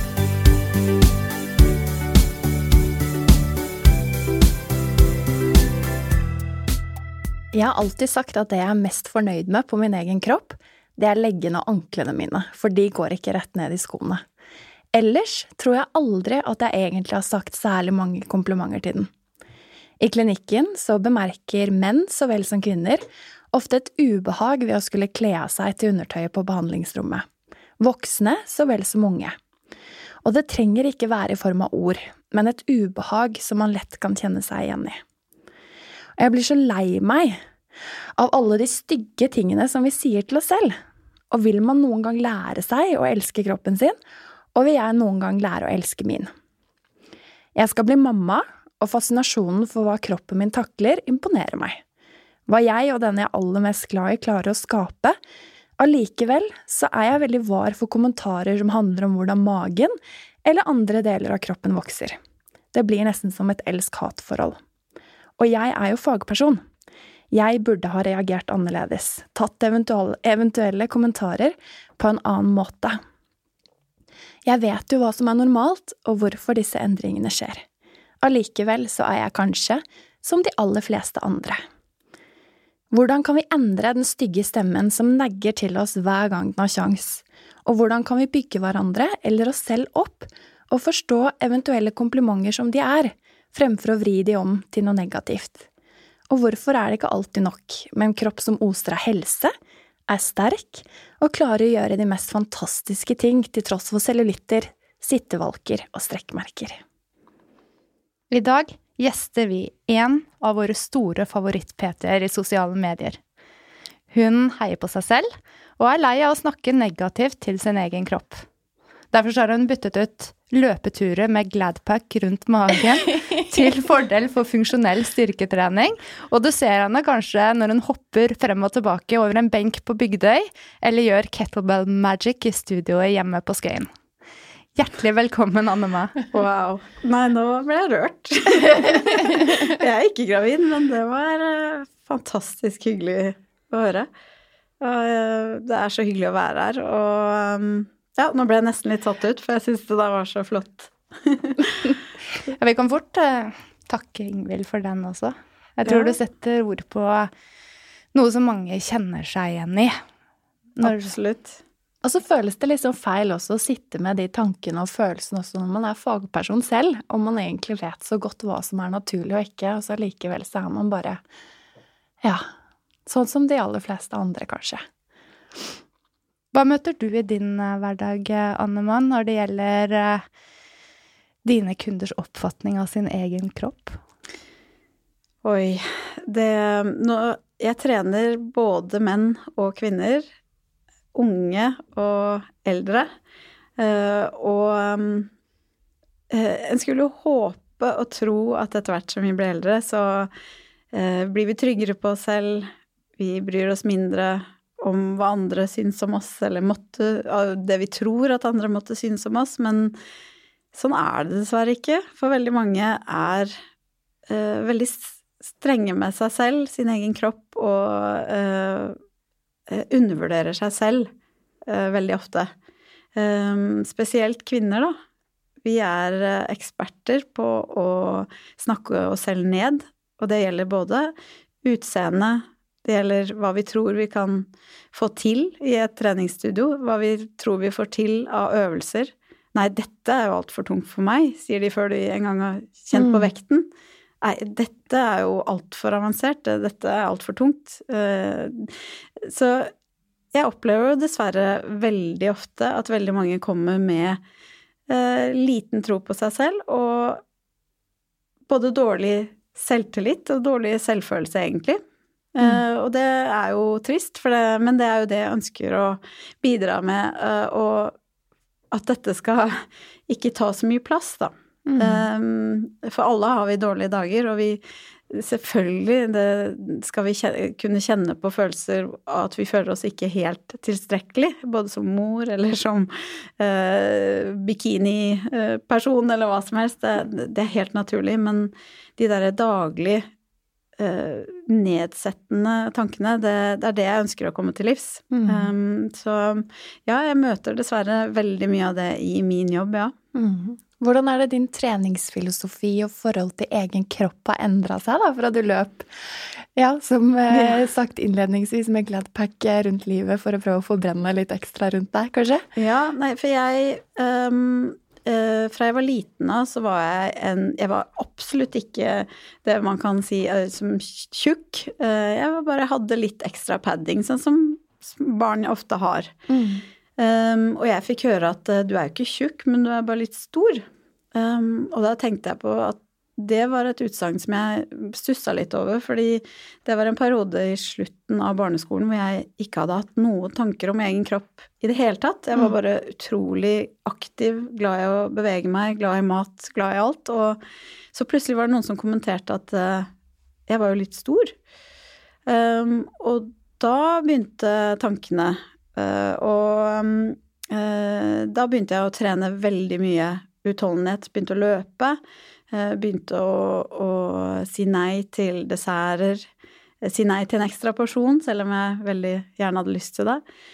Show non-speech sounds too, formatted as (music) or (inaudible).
Jeg har alltid sagt at det jeg er mest fornøyd med på min egen kropp, det er leggene og anklene mine, for de går ikke rett ned i skoene. Ellers tror jeg aldri at jeg egentlig har sagt særlig mange komplimenter til den. I klinikken så bemerker menn så vel som kvinner ofte et ubehag ved å skulle kle av seg til undertøyet på behandlingsrommet. Voksne så vel som unge. Og det trenger ikke være i form av ord, men et ubehag som man lett kan kjenne seg igjen i. Og jeg blir så lei meg av alle de stygge tingene som vi sier til oss selv. Og vil man noen gang lære seg å elske kroppen sin, og vil jeg noen gang lære å elske min? Jeg skal bli mamma, og fascinasjonen for hva kroppen min takler, imponerer meg. Hva jeg og den jeg er aller mest glad i, klarer å skape. Allikevel så er jeg veldig var for kommentarer som handler om hvordan magen eller andre deler av kroppen vokser. Det blir nesten som et elsk-hat-forhold. Og jeg er jo fagperson. Jeg burde ha reagert annerledes, tatt eventuelle kommentarer på en annen måte. Jeg vet jo hva som er normalt, og hvorfor disse endringene skjer. Allikevel så er jeg kanskje som de aller fleste andre. Hvordan kan vi endre den stygge stemmen som negger til oss hver gang den har sjans, og hvordan kan vi bygge hverandre eller oss selv opp og forstå eventuelle komplimenter som de er, fremfor å vri de om til noe negativt? Og hvorfor er det ikke alltid nok med en kropp som oser av helse, er sterk og klarer å gjøre de mest fantastiske ting til tross for cellulitter, sittevalker og strekkmerker? I dag gjester vi en av våre store favoritt-PT-er i sosiale medier. Hun heier på seg selv og er lei av å snakke negativt til sin egen kropp. Derfor har hun byttet ut løpeturer med Gladpack rundt magen (laughs) til fordel for funksjonell styrketrening. Og du ser henne kanskje når hun hopper frem og tilbake over en benk på Bygdøy, eller gjør kettlebell magic i studioet hjemme på Skøyen. Hjertelig velkommen, Annema. Wow. Nei, nå ble jeg rørt. (laughs) jeg er ikke gravid, men det var uh, fantastisk hyggelig å høre. Og uh, det er så hyggelig å være her. Og um, ja, nå ble jeg nesten litt tatt ut, for jeg syns det der var så flott. (laughs) ja, vi kan fort uh, takke Ingvild for den også. Jeg tror ja. du setter ord på noe som mange kjenner seg igjen i. Når, Absolutt. Og så føles det liksom feil også å sitte med de tankene og følelsene også når man er fagperson selv, og man egentlig vet så godt hva som er naturlig og ikke, og så likevel så er man bare ja, sånn som de aller fleste andre, kanskje. Hva møter du i din uh, hverdag, Annemann, når det gjelder uh, dine kunders oppfatning av sin egen kropp? Oi, det Nå Jeg trener både menn og kvinner unge og eldre. Eh, og eh, en skulle jo håpe og tro at etter hvert som vi blir eldre, så eh, blir vi tryggere på oss selv, vi bryr oss mindre om hva andre syns om oss, eller måtte, det vi tror at andre måtte synes om oss, men sånn er det dessverre ikke. For veldig mange er uh, veldig strenge med seg selv, sin egen kropp, og uh, undervurderer seg selv uh, veldig ofte. Um, spesielt kvinner, da. Vi er eksperter på å snakke oss selv ned, og det gjelder både utseende, det gjelder hva vi tror vi kan få til i et treningsstudio, hva vi tror vi får til av øvelser. Nei, dette er jo altfor tungt for meg, sier de før de en gang har kjent på mm. vekten. Nei, dette er jo altfor avansert, dette er altfor tungt. Eh, så jeg opplever jo dessverre veldig ofte at veldig mange kommer med eh, liten tro på seg selv og både dårlig selvtillit og dårlig selvfølelse, egentlig. Mm. Uh, og det er jo trist, det, men det er jo det jeg ønsker å bidra med, uh, og at dette skal (laughs) ikke ta så mye plass, da. Mm. Um, for alle har vi dårlige dager, og vi selvfølgelig det skal vi kjenne, kunne kjenne på følelser at vi føler oss ikke helt tilstrekkelig, både som mor (laughs) eller som eh, bikiniperson eller hva som helst. Det, det, er helt naturlig, men de derre daglig eh, nedsettende tankene, det, det, er det jeg ønsker å komme til livs. Mm. Um, så ja, jeg møter dessverre veldig mye av det i min jobb, ja. Mm. Hvordan er det din treningsfilosofi og forhold til egen kropp har endra seg da, fra du løp, ja, som eh, sagt innledningsvis, med Gladpack rundt livet for å prøve å forbrenne litt ekstra rundt deg, kanskje? Ja, nei, for jeg um, uh, Fra jeg var liten av, så var jeg en Jeg var absolutt ikke det man kan si uh, som tjukk. Uh, jeg bare hadde litt ekstra padding, sånn som barn ofte har. Mm. Um, og jeg fikk høre at du er jo ikke tjukk, men du er bare litt stor. Um, og da tenkte jeg på at det var et utsagn som jeg stussa litt over, fordi det var en periode i slutten av barneskolen hvor jeg ikke hadde hatt noen tanker om egen kropp i det hele tatt. Jeg var mm. bare utrolig aktiv, glad i å bevege meg, glad i mat, glad i alt. Og så plutselig var det noen som kommenterte at uh, jeg var jo litt stor. Um, og da begynte tankene Eh, og eh, da begynte jeg å trene veldig mye utholdenhet. Begynte å løpe. Eh, begynte å, å si nei til desserter. Si nei til en ekstra porsjon, selv om jeg veldig gjerne hadde lyst til det.